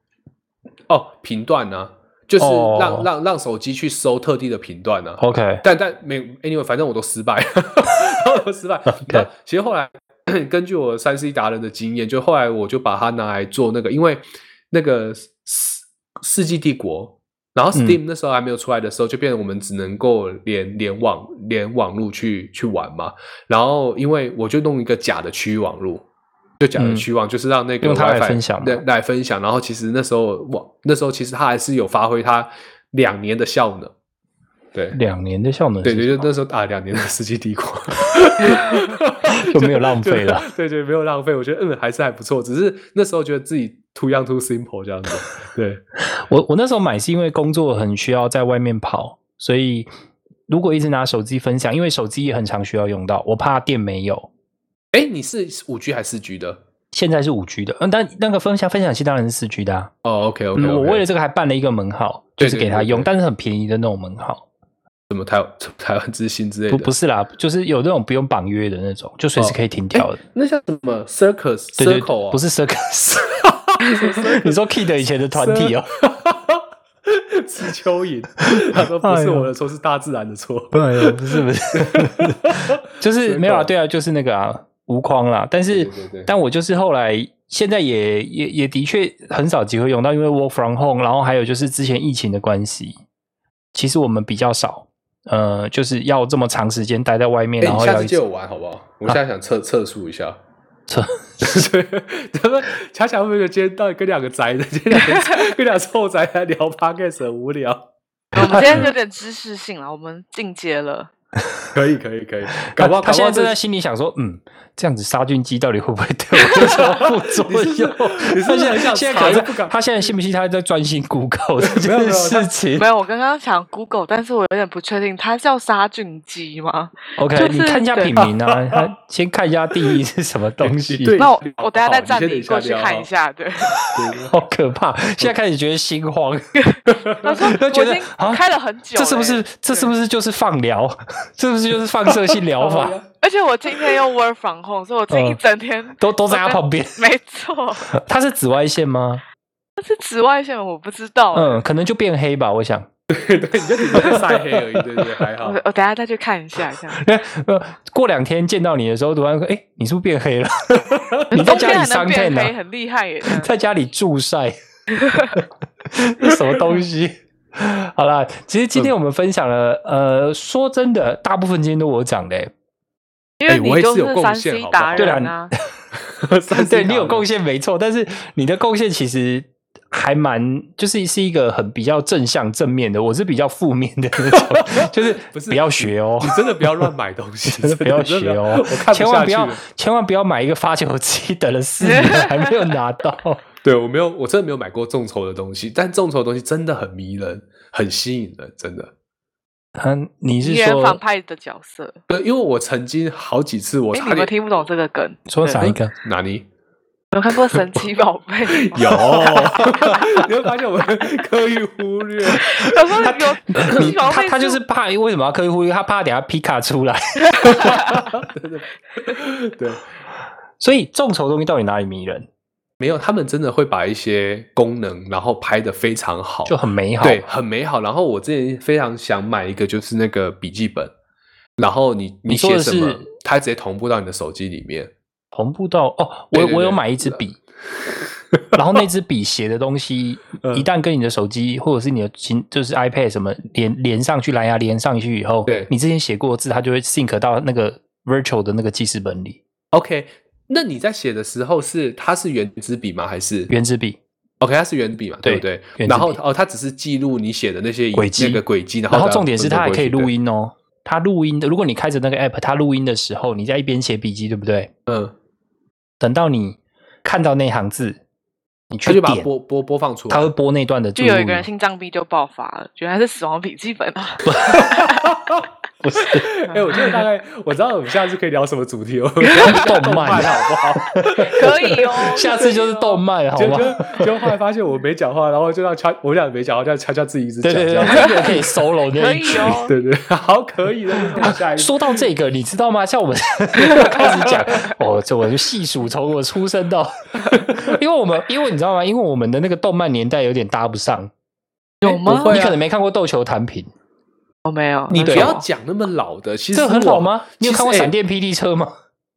哦频段呢、就是哦让、让让手机去搜特定的频段啊呢、 OK，但但没 anyway，反正我都失败，我 都失败。那其实后来根据我三 C 达人的经验，就后来我就把它拿来做那个，因为那个世世纪帝国。然后嗯 Steam 那时候还没有出来的时候，就变成我们只能够连连网连网路去去玩嘛。然后因为我就弄一个假的区域网路，就假的嗯区域网，就是让那个用它来 WiFi 分享嘛对来分享。然后其实那时候网那时候其实它还是有发挥它两年的效能，对，两年的效能是对什么，对，就那时候打两年的《世纪帝国》， 就没有浪费了。 对对，没有浪费，我觉得嗯还是还不错，只是那时候觉得自己 too young too simple 这样子。 对，我我那时候买是因为工作很需要在外面跑，所以如果一直拿手机分享，因为手机也很常需要用到，我怕电没有。哎，你是五 G 还是四 G 的？现在是五 G 的，嗯，但那个分享分享器当然是四 G 的、啊。哦，OK 嗯 OK，我为了什这个还办了一个门号，对就是给他对对用，对但是很便宜的那种门号。么台台湾之星之类的？哦不不是啦，就是有那种不用绑约的那种，就随时可以停掉的。那像什么 Circus 对对 Circle 啊？不是 circus。你说 Kid 以前的团体哦，吃蚯蚓，他说不哎是呦我的错，是大自然的错。对，不是不是， 就是没有啊， Circle 对啊，就是那个啊，无框啦。但是对对对但我就是后来现在也也也的确很少机会用到，因为 work from home，然后还有就是之前疫情的关系，其实我们比较少，呃，就是要这么长时间待在外面，哎，然你后下要次一借直我玩好不好？我现在想测测速一下。 测对，咱们恰恰会不会觉得今天到底跟两个宅的，今天两个 宅跟两个臭宅来聊 podcast 很无聊？我们今天有点知识性了，我们进阶了。可以可以可以，搞不好他现在正正在心里想说，嗯，这样子杀菌机到底会不会对我有什么副作 你是用不 是？你是不他是 很想现在查可又能不敢他现在信不信他在专心 Google 这没有没有件他事 情没有，我刚刚想 Google，但是我有点不确定，它叫杀菌机吗？ ？OK，、就你是看一下对品名啊，他先看一下定义是什么东西。对那我好我等下再你先站等一你下过去聊看好一下， 对。好可怕！现在开始觉得心慌，他说就我觉已得啊经开了很久、这是不是？这是不是就是放疗？ 这是不是就是放射性 疗法？而且我今天又 work from home，所以我这一嗯整天都都在他旁边。没错，他是紫外线吗？ 但是紫外线我不知道。嗯，可能就变黑吧，我想。 对，你就顶多在晒黑而已，对对对，还我 好。我等下再去看一下，这样呃，过两天见到你的时候，突然说：“哎，你是不是变黑了？ 你在冬家天里还能伤变天黑，啊？很厉害耶！这 样在家里助晒， 这什么东西？” 好啦，其实今天我们分享了，呃，说真的，大部分今天都我讲的、欸，因为哎我也你就是有贡三献 C 好不好达对啦人啊， 三对十你有秒贡献没错，但是你的贡献其实还蛮，就是是一个很比较正向正面的，我是比较负面 的那种，就是不是不要学哦你。真的不要乱买东 西，真的不要学哦 真的我看，千万不要下去了，千万不要买一个发球机，等了四 年还没有拿到。 对我没有，我真的没有买过众筹的东西，但众筹的东西真的很迷人，很吸引人，真的。嗯，你是敌人说反派的角色。对，因为我曾经好几次我哎，差你们点听不懂这个梗？说嗯对哪一 个？哪 里有看过《神奇宝贝》 吗？有， 你会发现我们刻意忽略。我说有 神你奇宝他贝他就是怕，为什么要刻意忽略？他怕等下皮卡出来，对，所以众筹东西到底哪里迷人，没有，他们真的会把一些功能然后拍的非常好，就很美好。对，很美好。然后我之前非常想买一个，就是那个笔记本，然后你你说写的什么是，它直接同步到你的手机里面。同步到哦，对我对我有对买一支 笔，然后那支笔写的东西嗯一旦跟你的手机或者是你的琴就是 iPad 什么连连上去，蓝牙连上去以后对，你之前写过的字，它就会 sync 到那个 virtual 的那个记事本里。 OK，那你在写的时候是它是圆珠笔吗？还是原子笔， OK，它是圆笔嘛，对不对对？圆然珠后笔哦，它只是记录你写的那些轨迹那个轨迹，然后然后再重点是分它还过可以去录，音哦。它录音的，如果你开着那个 app，它录音的时候，你在一边写笔记，对不对？对嗯，等到你看到那行字，你它去就把它点，播播播放出来，它会播那段的注就入有一音个 人心脏病就爆发了，原来是《死亡笔记本》啊！不是 哎、我觉得大概 我知道我们下次可以聊什么主题，我哦们聊动漫好不好？可以哦，下次就是动漫，好就吗？就就后来发现我没讲话，然后就让恰我们俩没讲话，让恰恰自己一直讲，对对这对，样他一个人可以 solo 那可一以句。哦。 对对，好可以的，那就是我们下一个 说到这个，你知道吗？像我 们开始讲，哦，这我就细数从我出生到，因为我们， 因为你知道吗？因为我们的那个动漫年代有点搭不上，有吗？你可能没看过《斗球弹平》，我没有，你那哎不对是要我讲那么老的，其实这很我老吗？你有看过《闪？其实电霹雳车》吗？哎